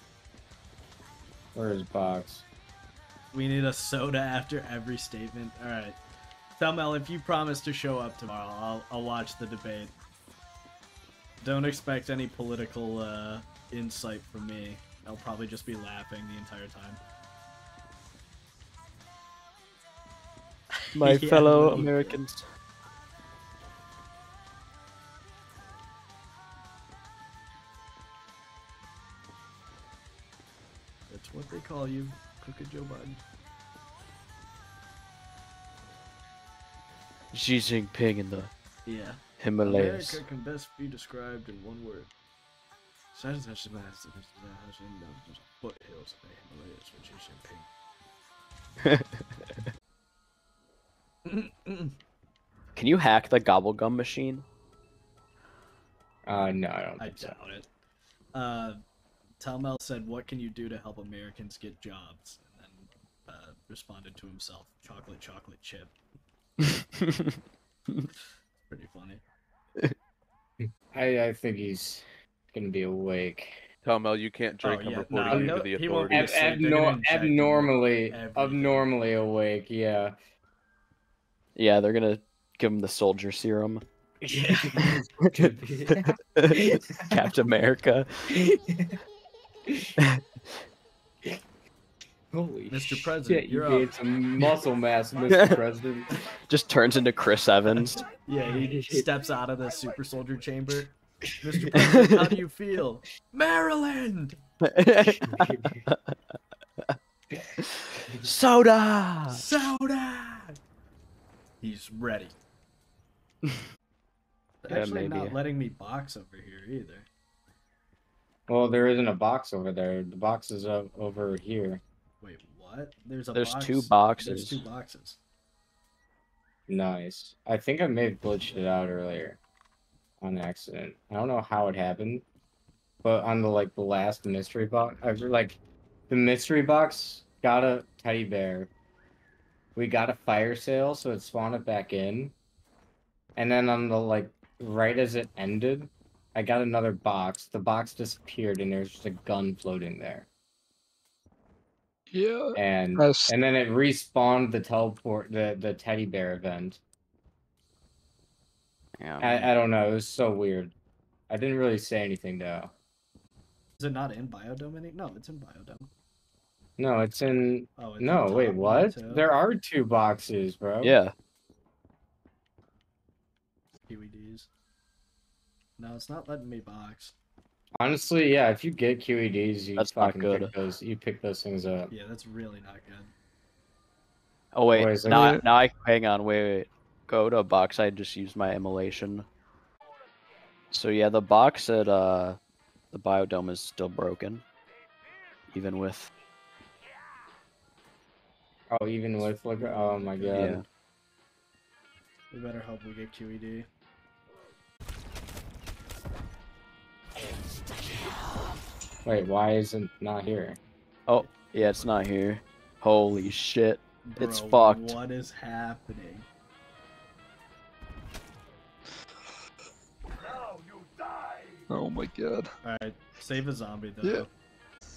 Where's box? We need a soda after every statement. All right. Tell Mel if you promise to show up tomorrow, I'll I'll watch the debate. Don't expect any political uh, insight from me. I'll probably just be laughing the entire time. My Yeah, fellow buddy. Americans. Call you, Crooked Joe Biden. Xi Jinping in the Yeah. Himalayas. America can best be described in one word. Such and such a massive foothills of the Himalayas with Xi Jinping. Can you hack the gobblegum machine? Uh, no, I don't I think so. doubt it. Uh, Talmel said, "What can you do to help Americans get jobs?" And then uh, responded to himself, "Chocolate, chocolate chip." Pretty funny. I, I think he's gonna be awake. Tell Mel you can't drink. Oh, I'm reporting no, you no, to the he won't Ab- authorities. asleep. They're abnor- abnormally, abnormally awake. Yeah. yeah, they're gonna give him the soldier serum. Yeah. Captain America. Holy Mr. President, you you're gained up. some muscle mass, Mr. President. Just turns into Chris Evans. Yeah, he steps out of the super soldier chamber. Mr. President, how do you feel? Maryland. Soda. Soda. He's ready. They're Yeah, actually not letting me box over here either. Well, there isn't a box over there. The box is o- over here. Wait, what? There's a box There's box. two There's boxes. two boxes. Nice. I think I may have glitched it out earlier on accident. I don't know how it happened, but on the like the last mystery box, I like the mystery box got a teddy bear. We got a fire sale, so it spawned it back in, and then on the like right as it ended, I got another box. The box disappeared, and there's just a gun floating there, Yeah. and That's- and then it respawned the teleport the the teddy bear event. Yeah. I, I don't know. It was so weird. I didn't really say anything though. Is it not in Biodome? any- No, it's in Biodome. No, it's in. Oh, it's No, in wait, what? too. There are two boxes, bro. yeah. QEDs. No, it's not letting me box. Honestly, yeah. If you get QEDs, you That's not fucking good. pick those. You pick those things up. Yeah, that's really not good. Oh wait. Wait a now, second. now I hang on. Wait, wait. Go to a box. I just used my immolation. So yeah, the box at uh, the biodome is still broken. Even with Oh, even with like, Oh my god. yeah. We better hope we get QED. Wait, why is it not here? Oh yeah, it's not here. Holy shit. It's fucked. What is happening? Oh my god. Alright, save a zombie though. Yeah.